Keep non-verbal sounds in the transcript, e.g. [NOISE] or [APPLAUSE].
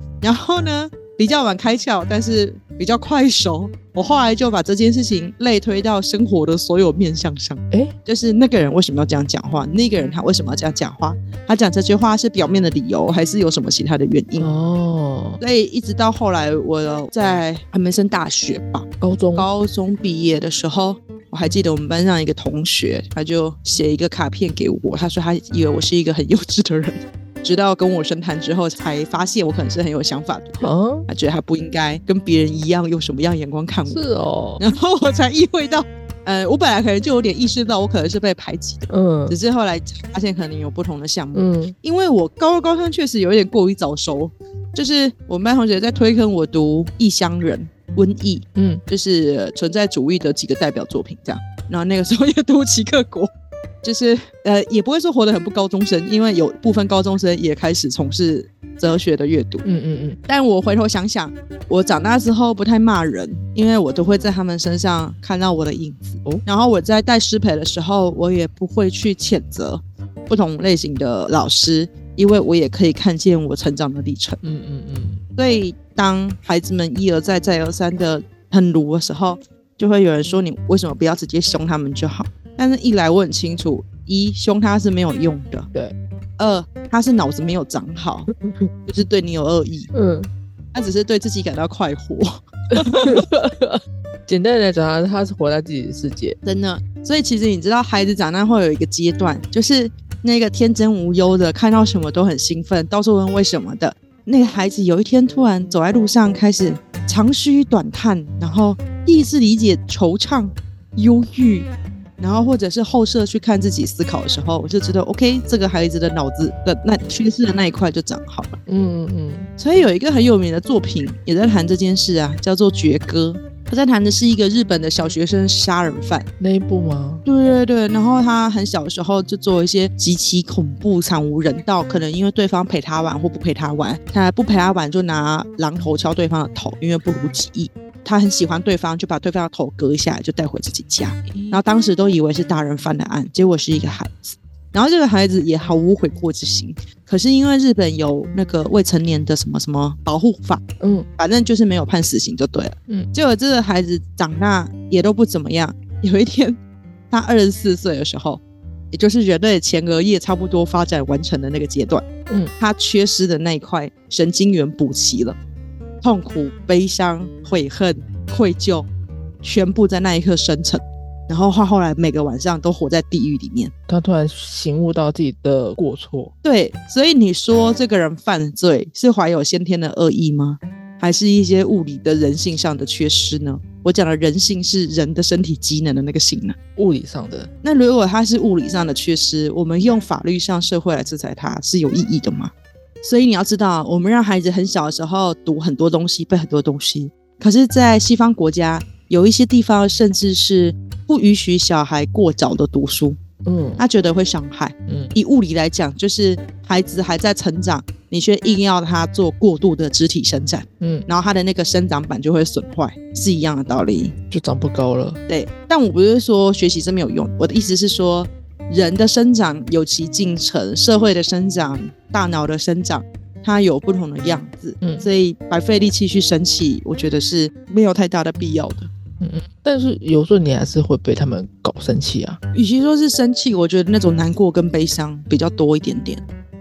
然后呢，比较晚开窍，但是比较快熟。我后来就把这件事情类推到生活的所有面向上。哎，就是那个人为什么要这样讲话？那个人他为什么要这样讲话？他讲这句话是表面的理由，还是有什么其他的原因？哦，所以一直到后来，我在还没升大学吧，高中，高中毕业的时候，我还记得我们班上一个同学，他就写一个卡片给我，他说他以为我是一个很幼稚的人， [LAUGHS] 直到跟我深谈之后，才发现我可能是很有想法的人，啊，他觉得他不应该跟别人一样用什么样眼光看是我，哦，然后我才意会到，呃，我本来可能就有点意识到我可能是被排挤的，嗯只是后来发现可能有不同的项目，嗯因为我高二高三确实有一点过于早熟，就是我们班同学在推坑我读《异乡人》《瘟疫嗯》，就是呃存在主义的几个代表作品这样。然后那个时候也 [LAUGHS] 读《齐克国》，就是呃也不会说活得很不高中生，因为有部分高中生也开始从事哲学的阅读。嗯嗯嗯，但我回头想想，我长大之后不太骂人，因为我都会在他们身上看到我的影子。哦然后我在带师培的时候，我也不会去谴责不同类型的老师，因为我也可以看见我成长的历程。嗯嗯嗯，所以当孩子们一而再、再而三的很鲁的时候，就会有人说：“你为什么不要直接凶他们就好？”但是，一来我很清楚，一凶他是没有用的，对；二他是脑子没有长好，就是对你有恶意。嗯，他只是对自己感到快活，简单来讲，他他是活在自己的世界，真的。所以其实你知道，孩子长大会有一个阶段，就是那个天真无忧的，看到什么都很兴奋，到处问为什么的那个孩子，有一天突然走在路上，开始长吁短叹，然后第一次理解惆怅、忧郁，然后或者是后设去看自己思考的时候，我就知道，OK，这个孩子的脑子的那缺失的那一块就长好了。嗯嗯所以有一个很有名的作品也在谈这件事啊，叫做《绝歌》。他在谈的是一个日本的小学生杀人犯，嗯，那一部吗？对对对，然后他很小的时候就做一些极其恐怖、惨无人道，可能因为对方陪他玩或不陪他玩，他不陪他玩就拿榔头敲对方的头，因为不如己意。他很喜欢对方，就把对方的头割下来，就带回自己家。然后当时都以为是大人犯的案，结果是一个孩子。然后这个孩子也毫无悔过之心，可是因为日本有那个未成年的什么什么保护法，嗯反正就是没有判死刑就对了。嗯结果这个孩子长大也都不怎么样。有一天，他二十四岁的时候，也就是人类前额叶差不多发展完成的那个阶段，嗯，他缺失的那一块神经元补齐了，痛苦、悲伤、悔恨、愧疚，全部在那一刻生成。然后他后来每个晚上都活在地狱里面。他突然醒悟到自己的过错，对，所以你说这个人犯罪是怀有先天的恶意吗？还是一些物理的人性上的缺失呢？我讲的人性是人的身体机能的那个性呢。物理上的，那如果他是物理上的缺失，我们用法律上社会来制裁他是有意义的吗？所以你要知道，我们让孩子很小的时候读很多东西，背很多东西，可是，在西方国家有一些地方甚至是不允许小孩过早的读书，嗯他觉得会伤害。嗯以物理来讲，就是孩子还在成长，你却硬要他做过度的肢体伸展，嗯，然后他的那个生长板就会损坏，是一样的道理。就长不高了，对，但我不是说学习是没有用，我的意思是说，人的生长有其进程，社会的生长、大脑的生长，它有不同的样子，嗯所以白费力气去生气，我觉得是没有太大的必要的。但是有时候你还是会被他们搞生气啊，与其说是生气，我觉得那种难过跟悲伤比较多一点点。